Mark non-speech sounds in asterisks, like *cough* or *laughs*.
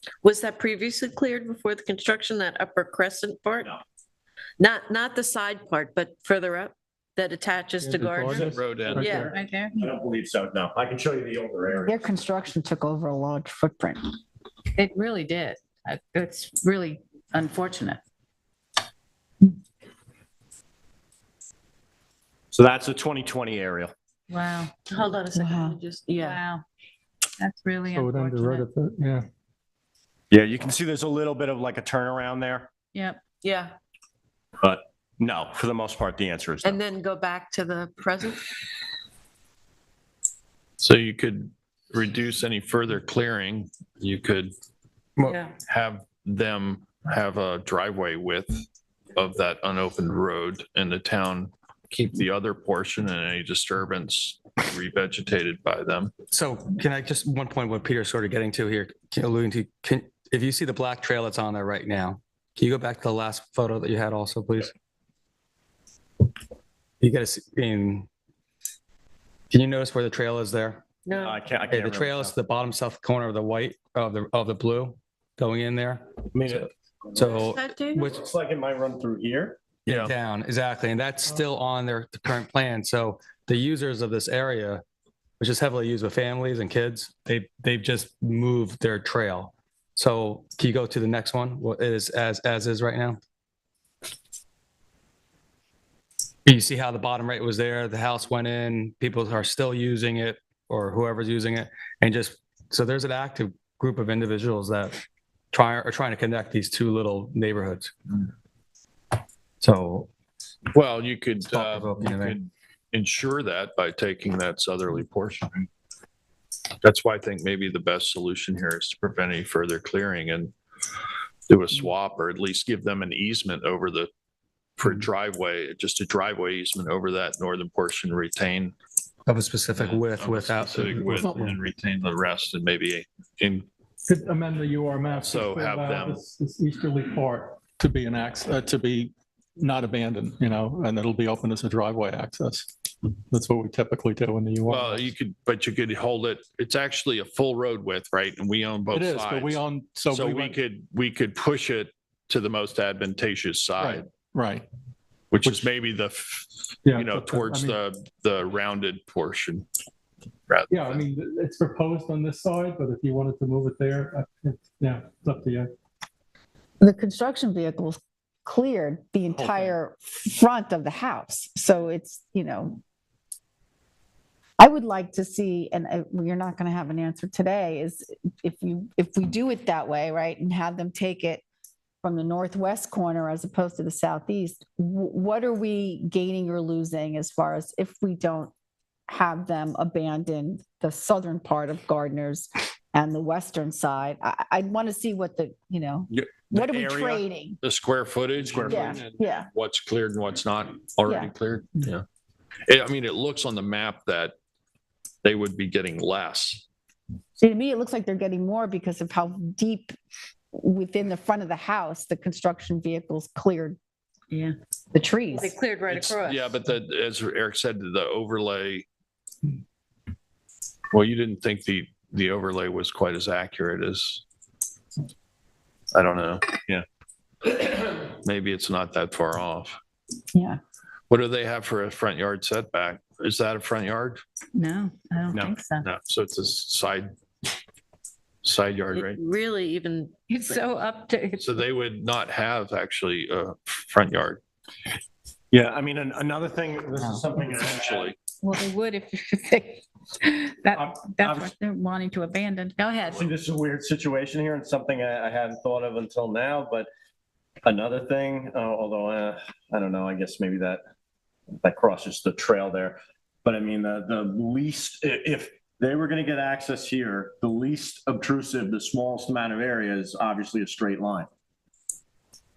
Was that previously cleared before the construction, that upper crescent part? No. Not, not the side part, but further up that attaches to the Gardner? garden. Road end. Yeah. Right there? I don't believe so, no. I can show you the older area. Their construction took over a large footprint. It really did. Uh, It's really unfortunate. So that's a 2020 aerial. Wow. Hold on a second, let me just, yeah. Wow. That's really So it ended right unfortunate. at the, yeah. Yeah, you can see there's a little bit of like a turnaround there. Yep. Yeah, No, for the most part, the answer is no. and then go back to the present? So you could reduce any further clearing. You could Well- Yeah. have them have a driveway width of that unopened road and the town keep the other portion and any disturbance revegetated by them. So can I just, one point what Peter's sort of getting to here, alluding to, can, if you see the black trail that's on there right now, can you go back to the last photo that you had also, please? You gotta see, in, can you notice where the trail is there? No, I can't, I Okay, can't. the trail is to the bottom south corner of the white, of the, of the blue going in there. So That, David? which, Looks like it might run through here. Yeah. down, exactly. And that's still on their current plan. So the users of this area, which is heavily used with families and kids, they, they've just moved their trail. So can you go to the next one? What it is as, as is right now? You see how the bottom right was there, the house went in, people are still using it or whoever's using it. And just, so there's an active group of individuals that try, are trying to connect these two little neighborhoods. So Well, you could, Thought uh, provoking, you right? could ensure that by taking that southerly portion. That's why I think maybe the best solution here is to prevent any further clearing and do a swap or at least give them an easement over the, for Hmm. driveway, just a driveway easement over that northern portion retain. Of a specific width, of a without. specific width And retain the rest and maybe in, Could amend the UR map. to So have allow them- This this easterly part to be an access, uh, to be not abandoned, you know, and it'll be open as a driveway access. That's what we typically do in the UR. well, you could, but you could hold it, it's actually a full road width, right? And we own both It is, sides. but we own, so. So we went- could, we could push it to the most advantageous Right, side, right. which is maybe the, f- Yeah, you know, but the- I towards mean- the, the rounded portion. rather Yeah, I than- mean, th- it's proposed on this side, but if you wanted to move it there, uh, it's- yeah, it's up to you. The construction vehicles cleared the thing. entire front of the house. So it's, you know, I would like to see, and I- well, you're not going to have an answer today, is if you, if we do it that way, right? And have them take it from the northwest corner as opposed to the southeast, wh- what are we gaining or losing as far as if we don't have them abandon the southern part of Gardner's and the western side? I, I- I'd want to see what the, you know, Yeah, what are the we area. trading? The square footage. Square Yeah, yeah. What's cleared and what's not already Yeah. cleared. Yeah. It- I mean, it looks on the map that they would be getting less. See, to me, it looks like they're getting more because of how deep within the front of the house, the construction vehicles cleared Yeah. the trees. They cleared right It's- across. Yeah, but the, as Eric said, the overlay. Hmm. Well, you didn't think the, the overlay was quite as accurate as, I don't know. Yeah. *coughs* Maybe it's not that far off. Yeah. What do they have for a front yard setback? Is that a front yard? No, I don't No. think so. No, so it's a side, side yard, right? It Really even, It's so up to, it's So they would not have actually a front yard, Yeah, I mean, an- another thing, this Wow. is something actually. actually. Well, they would if *laughs* if they, that, that's what they're wanting to abandon. Go ahead. See, this is a weird situation here and something I, I hadn't thought of until now, but another thing, uh, although, uh, I don't know, I guess maybe that, that crosses the trail there. But I mean, the, the least, i- if they were gonna get access here, the least obtrusive, the smallest amount of area is obviously a straight line.